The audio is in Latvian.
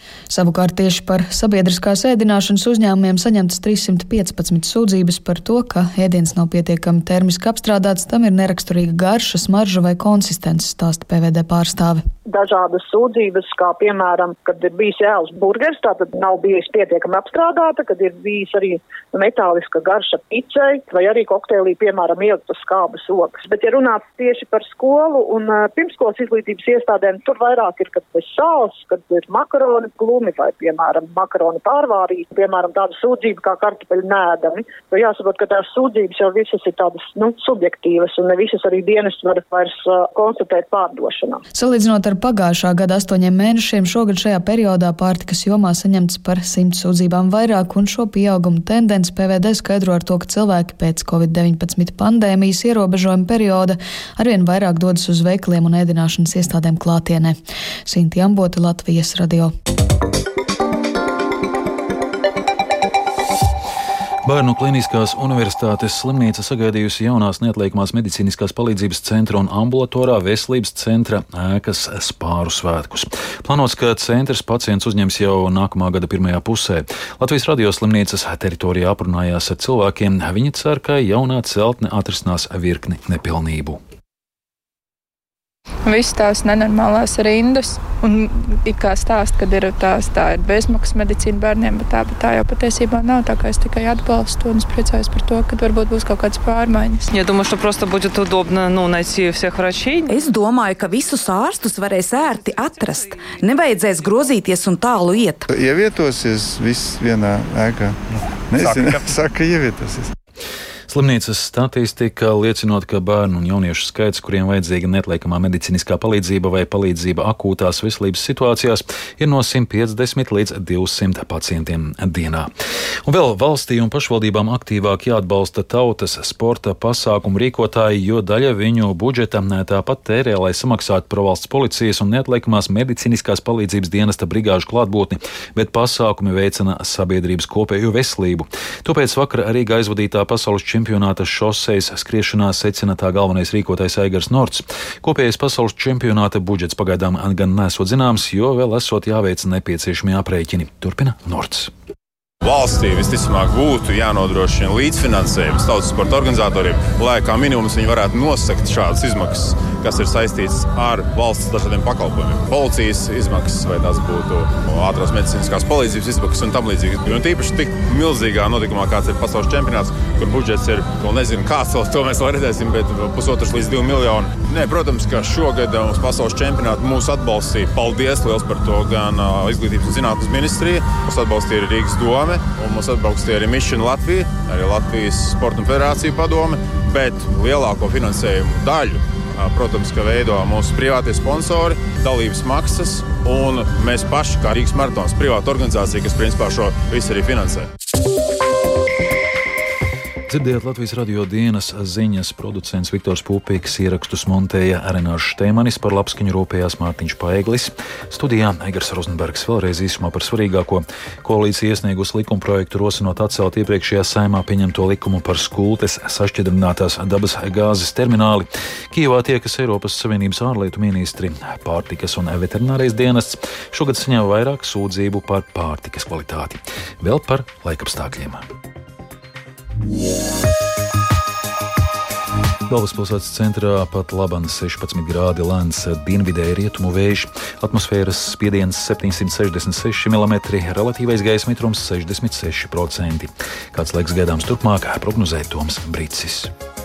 Savukārt tieši par sabiedriskās ēdināšanas uzņēmumiem saņemtas 315 sūdzības par to, ka ēdiens nav pietiekami termiski apstrādāts, tam ir neraksturīga garša, smarža vai konsistence, stāsta PVD pārstāve. Dažādas sūdzības, kā piemēram, kad ir bijis jēls burgers, tātad nav bijis pietiekami apstrādāta, kad ir bijis arī metāliska garša picei, vai arī kokteilī, piemēram, ieliktas skābas ogas. Bet, ja runā tieši par skolu un pirmskolas izglītības iestādēm, tur vairāk ir, kad ir sāls, kad ir makaroni glumi vai, piemēram, makaroni pārvārīti, piemēram, tāda sūdzība kā kartupeļu nēdami. Jo jāsaprot, ka tās sūdzības jau visas ir tādas, nu, subjektīvas un ne visas arī dienas var vairs uh, konstatēt pārdošanā. Salīdzinot ar pagājušā gada astoņiem mēnešiem, šogad šajā periodā pārtikas jomā saņemts par simt sūdzībām vairāk, un šo pieaugumu tendenci PVD skaidro ar to, ka cilvēki pēc Covid-19 pandēmijas ierobežojuma perioda arvien vairāk dodas uz veikaliem un ēdināšanas iestādēm klātienē. Sinti Amboti, Latvijas radio. Bērnu Kliniskās universitātes slimnīca sagaidījusi jaunās neatliekamās medicīniskās palīdzības centra un ambulatorā veselības centra ēkas spāru svētkus. Plānots, ka centrs pacients uzņems jau nākamā gada pirmajā pusē. Latvijas radioslimnīcas teritorijā aprunājās ar cilvēkiem. Viņi cer, ka jaunā celtne atrisinās virkni nepilnību. Visas tās nenormālās rindas, un it kā stāst, kad ir tās, tā ir bezmaksas medicīna bērniem, bet tā, bet tā jau patiesībā nav. Tā kā es tikai atbalstu un es priecājos par to, ka varbūt būs kaut kādas pārmaiņas. Ja domāju, ka просто будет удобно, nu, найти всех врачей. Es domāju, ka visus ārstus varēs ērti atrast. Nevajadzēs grozīties un tālu iet. Ievietosies viss vienā ēkā. Nu, nezinu, saka, saka ievietosies. Slimnīcas statistika liecinot, ka bērnu un jauniešu skaits, kuriem vajadzīga neatliekamā medicīniskā palīdzība vai palīdzība akūtās veselības situācijās, ir no 150 līdz 200 pacientiem dienā. Un vēl valstī un pašvaldībām aktīvāk jāatbalsta tautas sporta pasākumu rīkotāji, jo daļa viņu budžeta tāpat tērē, lai samaksātu par valsts policijas un neatliekamās medicīniskās palīdzības dienesta brigāžu klātbūtni, bet pasākumi veicina sabiedrības kopējo veselību. Tāpēc vakar Rīgā aizvadītā pasaules čempionāta šoseis skriešanā secina tā galvenais rīkotājs Eigars Norts. Kopējais pasaules čempionāta budžets pagaidām gan nesot zināms, jo vēl esot jāveic nepieciešamie aprēķini. Turpina Norts. Valstī visticamāk būtu jānodrošina līdzfinansējums tautas sporta organizatoriem, lai kā minimums viņi varētu nosakt šādas izmaksas, kas ir saistītas ar valsts dažādiem pakalpojumiem. Policijas izmaksas, vai tās būtu ātrās medicīniskās palīdzības izmaksas un tam līdzīgi. Un tīpaši tik milzīgā notikumā, kāds ir pasaules čempionāts, kur budžets ir, vēl nezinu, kāds vēl to mēs vēl redzēsim, bet pusotrs līdz divi miljoni. Nē, protams, ka šogad mums pasaules čempionātā mūs atbalstīja. Paldies liels par to gan Izglītības un zinātnes ministrija, mūs atbalstīja Rīgas doma padome, un mums atbalstīja arī Mission Latvija, arī Latvijas Sporta un Federācija padome, bet lielāko finansējumu daļu, protams, ka veido mūsu privātie sponsori, dalības maksas, un mēs paši, kā Rīgas maratons, privāta organizācija, kas principā šo visu arī finansē. Dzirdējāt Latvijas radio dienas ziņas producents Viktors Pūpīgs, ierakstus montēja Renārs Štēmanis, par labskaņu rūpējās Mārtiņš Paeglis. Studijā Eigars Rozenbergs vēlreiz īsumā par svarīgāko. Koalīcija iesniegus likumprojektu rosinot atcelt iepriekšējā saimā pieņemto likumu par skultes sašķidrinātās dabas gāzes termināli. Kijevā tiekas Eiropas Savienības ārlietu ministri, pārtikas un veterinārais dienests šogad saņēma vairāk sūdzību par pārtikas kvalitāti. Vēl par laikapstākļiem. Galvaspilsētas centrā pat labāk 16 grādi lēns dienvidēji rietumu vējš, atmosfēras spiediens 766 mm, relatīvais gaisa mitrums 66%. Kāds laiks gaidāms turpmāk, prognozē Toms Brīsis.